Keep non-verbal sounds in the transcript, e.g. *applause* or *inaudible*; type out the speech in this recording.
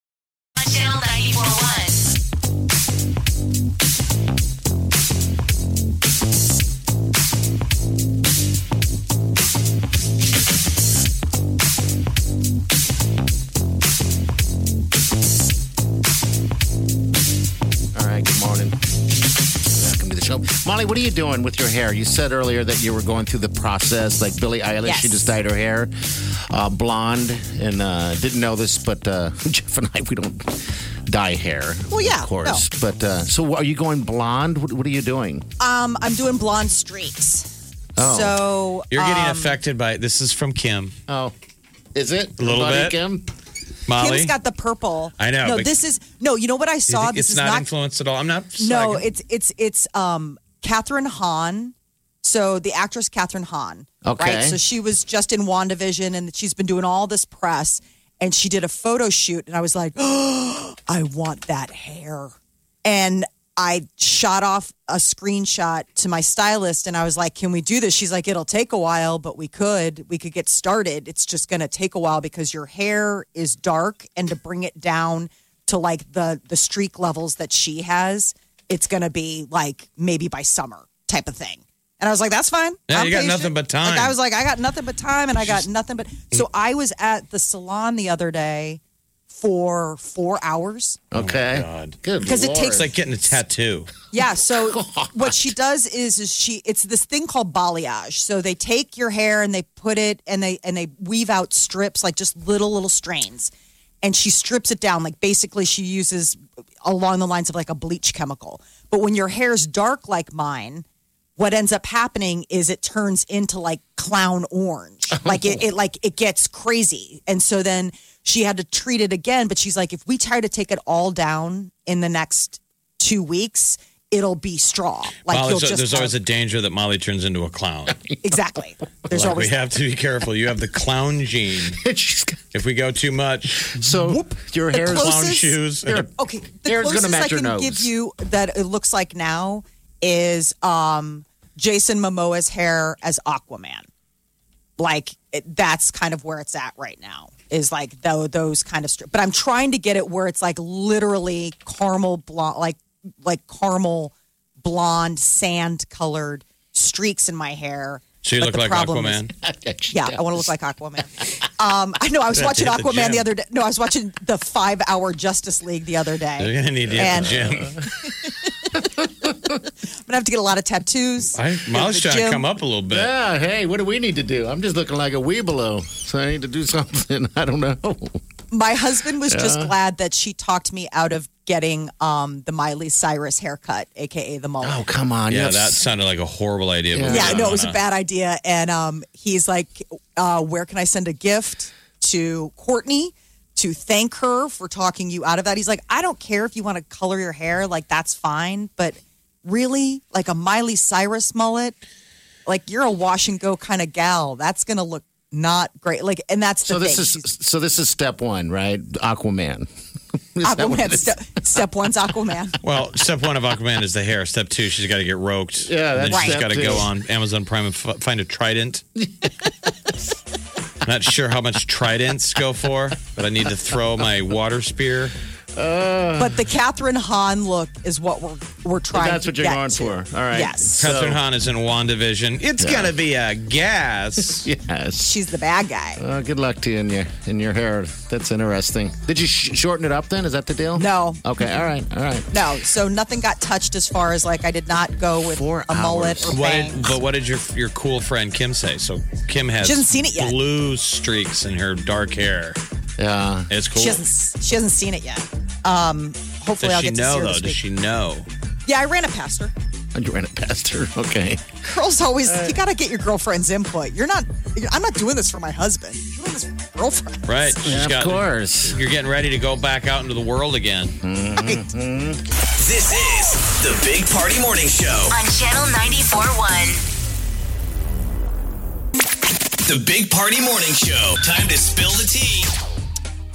On Channel 94.1. All right, good morning. Welcome to the show. Molly, what are you doing with your hair? You said earlier that you were going through the process, like Billie Eilish, she Yes. just dyed her hair uh, blonde, and uh, didn't know this, but uh, *laughs* Jeff and I, we don't dye hair. Well, yeah, Of course. But uh, so are you going blonde? What, what are you doing? Um, I'm doing blonde streaks. So Oh. You're getting affected by this is from Kim. Oh, is it? A little bit. Kim? Molly. uh, Kim's got the purple. I know, No, but- this is no. You know what I You think saw? This it's is not, not. influenced at all. I'm not. no, slagging- it's it's it's um Catherine Hahn. So the actress Catherine Hahn. Okay. Right. So she was just in WandaVision, and she's been doing all this press. and she did a photo shoot, and I was like, *gasps* oh, I want that hair. And I shot off a screenshot to my stylist, and I was like, Can we do this? She's like, It'll take a while, but we could. We could get started. It's just going to take a while because your hair is dark, and to bring it down to like the the streak levels that she has, it's going to be like maybe by summer type of thing. And I was like, that's fine. Yeah, you got patient." nothing but time. Like, I was like, I got nothing but time and I got nothing but. So I was at the salon the other day for four hours. Okay. Oh God. Good. Because it Lord. takes- It's like getting a tattoo. Yeah. So what she does is, is she it's this thing called balayage. So they take your hair and they put it and they and they weave out strips like just little little strains, and she strips it down. Like basically, she uses along the lines of like a bleach chemical. But when your hair's dark like mine, what ends up happening is it turns into like clown *laughs* orange like it, Oh. it like it gets crazy and so then she had to treat it again but she's like if we try to take it all down in the next two weeks it'll be straw like Molly, you'll so just there's always a danger that Molly turns into a clown. *laughs* exactly there's Like, we always have to be careful. You have the clown gene. *laughs* She's got- If we go *laughs* too much, so your hair is closest- *laughs* clown shoes. okay the Hair's gonna closest i match your can nose. give you that it looks like now is um jason momoa's hair as aquaman like it, that's kind of where it's at right now is like though those kind of str- but i'm trying to get it where it's like literally caramel blonde like like caramel blonde sand colored streaks in my hair *laughs* So you But look the like problem is- Aquaman. yeah, I want to look like Aquaman. *laughs* Um, I know I was watching to hit the Aquaman gym. the other day. No, I was watching the five-hour Justice League the other You're day. gonna need to hit And- the *laughs* gym. I'm gonna have to get a lot of tattoos. I, Molly's Go to the trying to gym. come up a little bit. Yeah, hey, what do we need to do? I'm just looking like a weebolo, so I need to do *laughs* something. I don't know. My husband was just glad that she talked me out of getting um, the Miley Cyrus haircut, aka the mullet. Oh, come on. Yeah, you have that sounded like a horrible idea. but we yeah, don't no, it was a wanna- bad idea. And um, he's like, uh, "Where can I send a gift to Courtney to thank her for talking you out of that?" He's like, "I don't care if you want to color your hair, like that's fine, but really, like a Miley Cyrus mullet, like you're a wash and go kind of gal. That's gonna look not great. Like, and that's So the thing. this *laughs* is She's- so this is step one, right? *laughs* Aquaman. Aquaman. Step, step *laughs* one's Aquaman. Well, step one of Aquaman is the hair. Step two, she's got to get roped. Yeah, and then that's she's step got to two. go on Amazon Prime and f- find *laughs* a trident. Not sure how much tridents go for, but I need to throw my water spear. But the Catherine Hahn look is what we're we're trying. That's to what you're get going to. for. All right. Yes. So- Catherine Hahn is in WandaVision. It's gonna be a gas. Yes. She's the bad guy. Uh, good luck to you in your in your hair. That's interesting. Did you sh- shorten it up then? Is that the deal? No. Okay. All right. All right. No, so nothing got touched as far as like I did not go with Four a mullet or What did, bangs. but what did your your cool friend Kim say? So Kim has She hasn't seen it yet. blue streaks in her dark hair. Yeah. It's cool. She hasn't she hasn't seen it yet. Um, hopefully Does I'll she get to see know her though? this Does week. she know? Yeah, I ran it past her. *laughs* You ran it past her. *laughs* Okay. Girls always you got to get your girlfriend's input. You're not I'm not doing this for my husband. I'm doing this for my girlfriend. *laughs* Right? She's of got- course. Mm-hmm. You're getting ready to go back out into the world again. This is the Big Party Morning Show. On Channel 94.1. The Big Party Morning Show. Time to spill the tea.